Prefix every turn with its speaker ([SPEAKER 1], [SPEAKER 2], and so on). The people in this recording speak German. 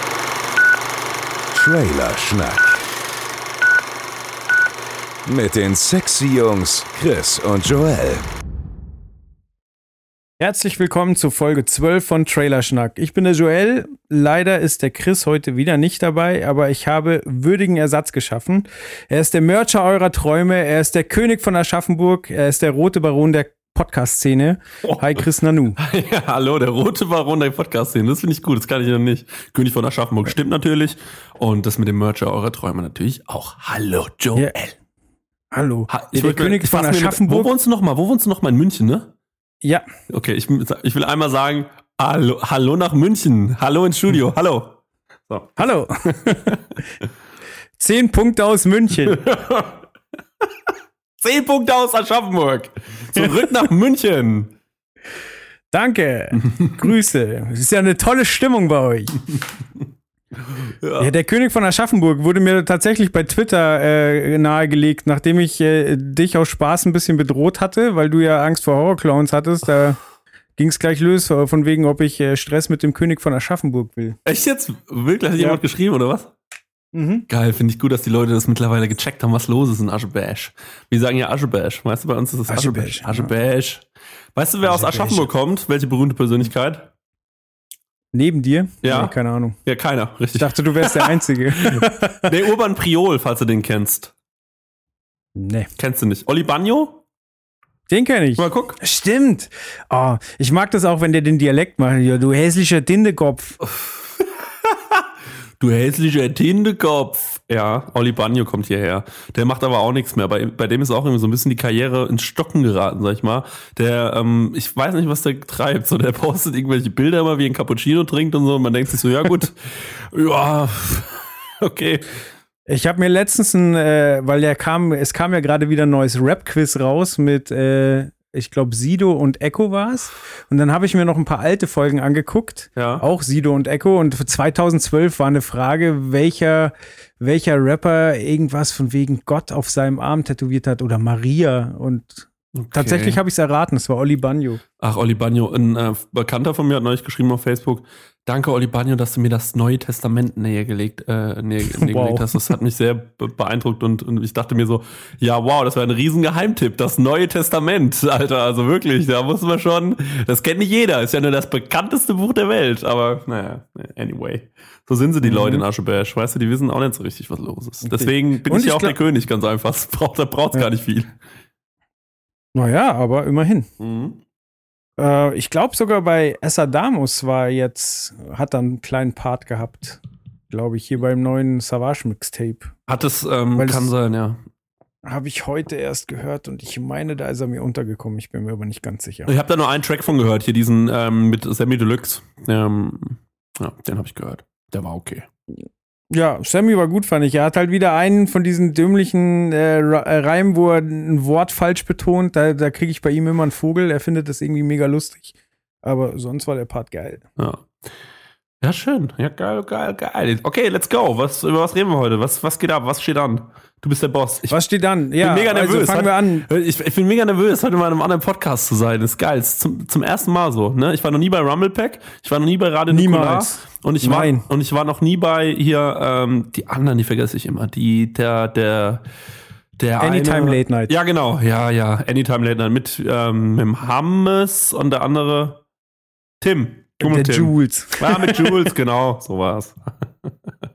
[SPEAKER 1] Trailer Schnack. Mit den sexy Jungs Chris und Joel.
[SPEAKER 2] Herzlich willkommen zu Folge 12 von Trailer Schnack. Ich bin der Joel. Leider ist der Chris heute wieder nicht dabei, aber ich habe würdigen Ersatz geschaffen. Er ist der Mercher eurer Träume, er ist der König von Aschaffenburg, er ist der rote Baron der Podcast-Szene. Hi Chris Nanu.
[SPEAKER 3] Ja, hallo, der rote Baron der Podcast-Szene. Das finde ich gut, das kann ich noch nicht. König von Aschaffenburg stimmt natürlich. Und das mit dem Mercher eurer Träume natürlich auch. Hallo, Joel.
[SPEAKER 2] Ja. Hallo.
[SPEAKER 3] Ha,
[SPEAKER 2] Der König
[SPEAKER 3] ich
[SPEAKER 2] von
[SPEAKER 3] fass mir mit-
[SPEAKER 2] Aschaffenburg.
[SPEAKER 3] Wo wohnst du nochmal? Wo wohnst du nochmal? In München, ne?
[SPEAKER 2] Ja,
[SPEAKER 3] Okay, ich, ich will einmal sagen, hallo, hallo nach München. Hallo ins Studio. Hallo. So.
[SPEAKER 2] hallo. Zehn Punkte aus München.
[SPEAKER 3] Zehn Punkte aus Aschaffenburg. Zurück nach München.
[SPEAKER 2] Danke. Grüße. Es ist ja eine tolle Stimmung bei euch.
[SPEAKER 3] Ja.
[SPEAKER 2] Ja, der König von Aschaffenburg wurde mir tatsächlich bei Twitter äh, nahegelegt, nachdem ich äh, dich aus Spaß ein bisschen bedroht hatte, weil du ja Angst vor Horrorclowns hattest. Da ging es gleich los, äh, von wegen, ob ich äh, Stress mit dem König von Aschaffenburg will.
[SPEAKER 3] Echt jetzt? Wirklich? Hat
[SPEAKER 2] Ja.
[SPEAKER 3] jemand geschrieben, oder was?
[SPEAKER 2] Mhm.
[SPEAKER 3] Geil, finde ich gut, dass die Leute das mittlerweile gecheckt haben, was los ist in Aschebash. Wir sagen ja Aschebash. Weißt du, bei uns ist es
[SPEAKER 2] Aschebash,
[SPEAKER 3] Aschebash. Aschebash. Weißt du, wer aus
[SPEAKER 2] Aschebash.
[SPEAKER 3] Aschaffenburg kommt? Welche berühmte Persönlichkeit?
[SPEAKER 2] Neben dir?
[SPEAKER 3] Ja.
[SPEAKER 2] Nee, keine Ahnung.
[SPEAKER 3] Ja, keiner,
[SPEAKER 2] Ich
[SPEAKER 3] richtig.
[SPEAKER 2] dachte, du wärst der Einzige.
[SPEAKER 3] Der Urban Priol, falls du den kennst.
[SPEAKER 2] nee.
[SPEAKER 3] Kennst du nicht? Olli Bagno?
[SPEAKER 2] Den kenne ich.
[SPEAKER 3] Mal guck.
[SPEAKER 2] Stimmt. Oh, ich mag das auch, wenn der den Dialekt macht. Ja, du hässlicher Tindekopf.
[SPEAKER 3] Du hässlicher Tindekopf. Ja, Olli Bagno kommt hierher. Der macht aber auch nichts mehr. Bei, bei dem ist auch irgendwie so ein bisschen die Karriere ins Stocken geraten, sag ich mal. Der, ähm, ich weiß nicht, was der treibt. So, der postet irgendwelche Bilder immer, wie ein Cappuccino trinkt und so. Und man denkt sich so, ja gut, ja, okay.
[SPEAKER 2] Ich habe mir letztens ein, äh, weil der kam, es kam ja gerade wieder ein neues Rap-Quiz raus mit, äh, ich glaube, Sido und Echo war's. Und dann habe ich mir noch ein paar alte Folgen angeguckt.
[SPEAKER 3] Ja.
[SPEAKER 2] Auch Sido und Echo. Und für 2012 war eine Frage, welcher, welcher Rapper irgendwas von wegen Gott auf seinem Arm tätowiert hat oder Maria. Und tatsächlich habe ich es erraten. Es war Olli Bagno.
[SPEAKER 3] Ach, Olli Bagno, ein äh, Bekannter von mir hat neulich geschrieben auf Facebook, danke Olli Bagno, dass du mir das Neue Testament näher gelegt, äh, näher, näher
[SPEAKER 2] Wow.
[SPEAKER 3] gelegt hast. Das hat mich sehr be beeindruckt und, und ich dachte mir so, ja wow, das wäre ein riesen Geheimtipp, das Neue Testament, Alter, also wirklich, da muss man schon, das kennt nicht jeder, ist ja nur das bekannteste Buch der Welt, aber naja, anyway. So sind sie die
[SPEAKER 2] Mhm.
[SPEAKER 3] Leute in Aschebash, weißt du, die wissen auch nicht so richtig, was los ist. Deswegen bin
[SPEAKER 2] Und
[SPEAKER 3] ich ja auch der König, ganz einfach. Das braucht, da braucht's
[SPEAKER 2] Ja.
[SPEAKER 3] gar nicht viel.
[SPEAKER 2] Naja, aber immerhin.
[SPEAKER 3] Mhm.
[SPEAKER 2] Äh, ich glaube sogar bei Essadamus war jetzt, hat dann einen kleinen Part gehabt. Glaube ich, hier beim neuen Savage Mixtape.
[SPEAKER 3] Hat es, ähm, kann
[SPEAKER 2] es-
[SPEAKER 3] sein, ja.
[SPEAKER 2] Habe ich heute erst gehört und ich meine, da ist er mir untergekommen. Ich bin mir aber nicht ganz sicher.
[SPEAKER 3] Ich habe da nur einen Track von gehört, hier diesen ähm, mit Sammy Deluxe. Ähm, ja, den habe ich gehört. Der war okay.
[SPEAKER 2] Ja, Sammy war gut, fand ich. Er hat halt wieder einen von diesen dümmlichen äh, äh, Reimen, wo er ein Wort falsch betont. Da, da kriege ich bei ihm immer einen Vogel. Er findet das irgendwie mega lustig. Aber sonst war der Part geil.
[SPEAKER 3] Ja. Ja, schön. Ja, geil, geil, geil. Okay, let's go. Was, über was reden wir heute? Was, was geht ab? Was steht an? Du bist der Boss. Ich
[SPEAKER 2] Was steht dann? Ja,
[SPEAKER 3] bin mega nervös.
[SPEAKER 2] also fangen wir an.
[SPEAKER 3] Ich, ich bin mega nervös, heute mal in einem anderen Podcast zu sein. Das ist geil. Das ist zum, zum ersten Mal so. Ne? Ich war noch nie bei Rumblepack. Ich war noch nie bei Radio.
[SPEAKER 2] Niemals.
[SPEAKER 3] Und ich war,
[SPEAKER 2] Nein.
[SPEAKER 3] und ich war noch nie bei hier, ähm, die anderen, die vergesse ich immer. Die, der, der, der
[SPEAKER 2] Anytime
[SPEAKER 3] eine,
[SPEAKER 2] Late Night.
[SPEAKER 3] Ja, genau. Ja, ja. Anytime Late Night mit, ähm, mit dem Hammes und der andere Tim. Du
[SPEAKER 2] Der
[SPEAKER 3] Tim.
[SPEAKER 2] Jules.
[SPEAKER 3] Ja, mit Jules, genau. So war's.